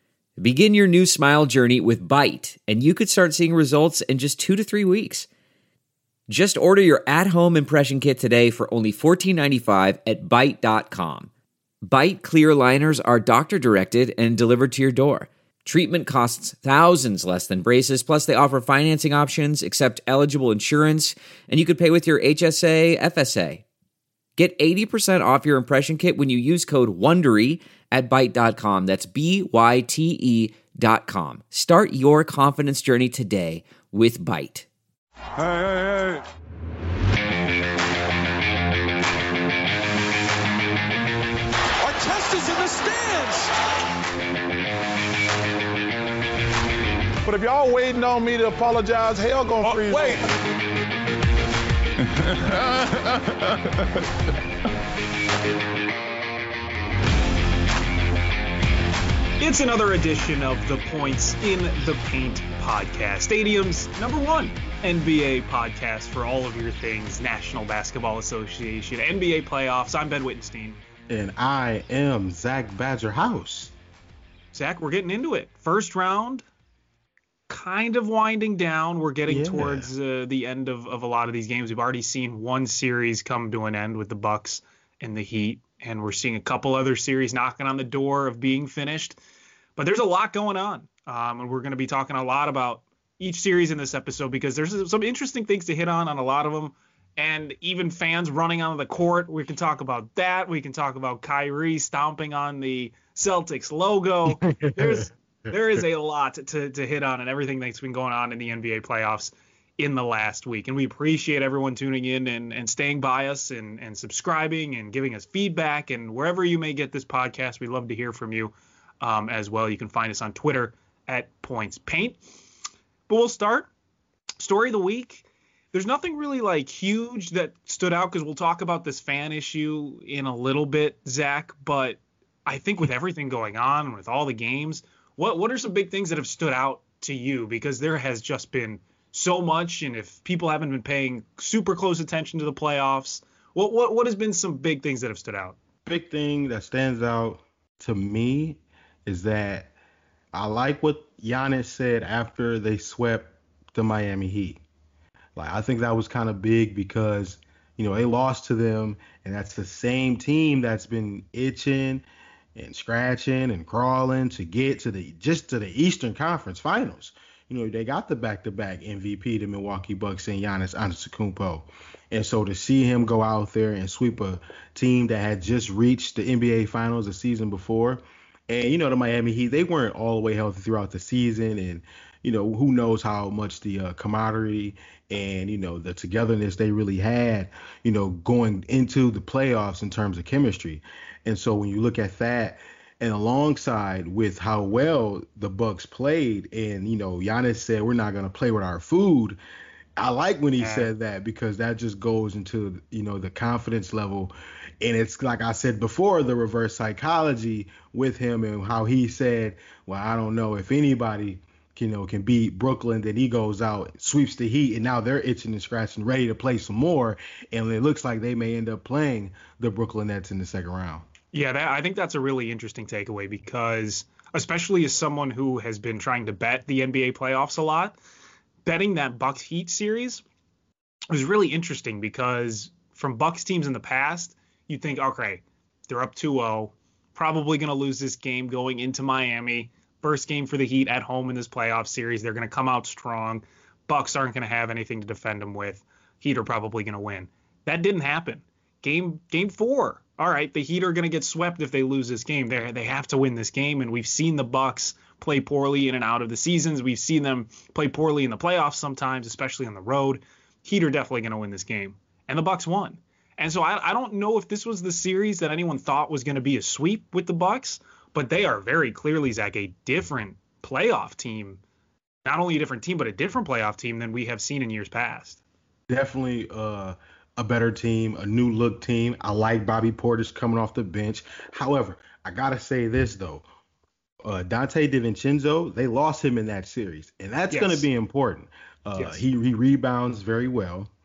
Begin your new smile journey with Byte, and you could start seeing results in just two to three weeks. Just order your at home impression kit today for only $14.95 at Byte.com. Byte clear liners are doctor directed and delivered to your door. Treatment costs thousands less than braces, plus, they offer financing options, accept eligible insurance, and you could pay with your HSA, FSA. Get 80% off your impression kit when you use code WONDERY at Byte.com. That's B-Y-T-E dot com. Start your confidence journey today with Byte. Hey, hey, hey. Artesta's in the stands. But if y'all waiting on me to apologize, hell gonna Oh, freeze. wait. It's another edition of the Points in the Paint podcast, Stadium's number one NBA podcast for all of your things National Basketball Association, NBA playoffs. I'm Ben Wittenstein. And I am Zach Badger House. Zach, we're getting into it. First round, kind of winding down. We're getting Yeah. towards uh, the end of, of a lot of these games. We've already seen one series come to an end with the Bucks and the Heat, and we're seeing a couple other series knocking on the door of being finished. But there's a lot going on, um, and we're going to be talking a lot about each series in this episode because there's some interesting things to hit on on a lot of them. And even fans running onto the court, we can talk about that. We can talk about Kyrie stomping on the Celtics logo. There's there is a lot to, to hit on and everything that's been going on in the NBA playoffs in the last week. And we appreciate everyone tuning in and, and staying by us and, and subscribing and giving us feedback. And wherever you may get this podcast, we'd love to hear from you um, as well. You can find us on Twitter at Points Paint. But we'll start. Story of the week. There's nothing really like huge that stood out because we'll talk about this fan issue in a little bit, Zach. But I think with everything going on, and with all the games, what what are some big things that have stood out to you? Because there has just been so much, and if people haven't been paying super close attention to the playoffs, what what what has been some big things that have stood out? Big thing that stands out to me is that I like what Giannis said after they swept the Miami Heat. Like I think that was kind of big because you know they lost to them, and that's the same team that's been itching and scratching and crawling to get to the just to the Eastern Conference Finals. You know they got the back-to-back MVP, the Milwaukee Bucks, and Giannis Antetokounmpo, and so to see him go out there and sweep a team that had just reached the NBA Finals the season before, and you know the Miami Heat, they weren't all the way healthy throughout the season, and you know who knows how much the uh, camaraderie and you know the togetherness they really had, you know, going into the playoffs in terms of chemistry. And so when you look at that, and alongside with how well the Bucks played, and you know Giannis said we're not gonna play with our food. I like when he Yeah. said that because that just goes into you know the confidence level, and it's like I said before the reverse psychology with him and how he said, well I don't know if anybody you know can beat Brooklyn, then he goes out sweeps the Heat, and now they're itching and scratching, ready to play some more, and it looks like they may end up playing the Brooklyn Nets in the second round. Yeah, that, I think that's a really interesting takeaway because, especially as someone who has been trying to bet the NBA playoffs a lot, betting that Bucks Heat series was really interesting because from Bucks teams in the past, you think, okay, they're up 2-0, probably going to lose this game going into Miami. First game for the Heat at home in this playoff series, they're going to come out strong. Bucks aren't going to have anything to defend them with. Heat are probably going to win. That didn't happen. Game game four. All right, the Heat are going to get swept if they lose this game. They they have to win this game, and we've seen the Bucks play poorly in and out of the seasons. We've seen them play poorly in the playoffs sometimes, especially on the road. Heat are definitely going to win this game, and the Bucks won. And so I, I don't know if this was the series that anyone thought was going to be a sweep with the Bucks, but they are very clearly Zach a different playoff team. Not only a different team, but a different playoff team than we have seen in years past. Definitely uh, a better team, a new look team. I like Bobby Portis coming off the bench. However, I gotta say this though. Uh, Donte DiVincenzo, they lost him in that series, and that's Yes. going to be important. Uh, Yes. he, he rebounds very well.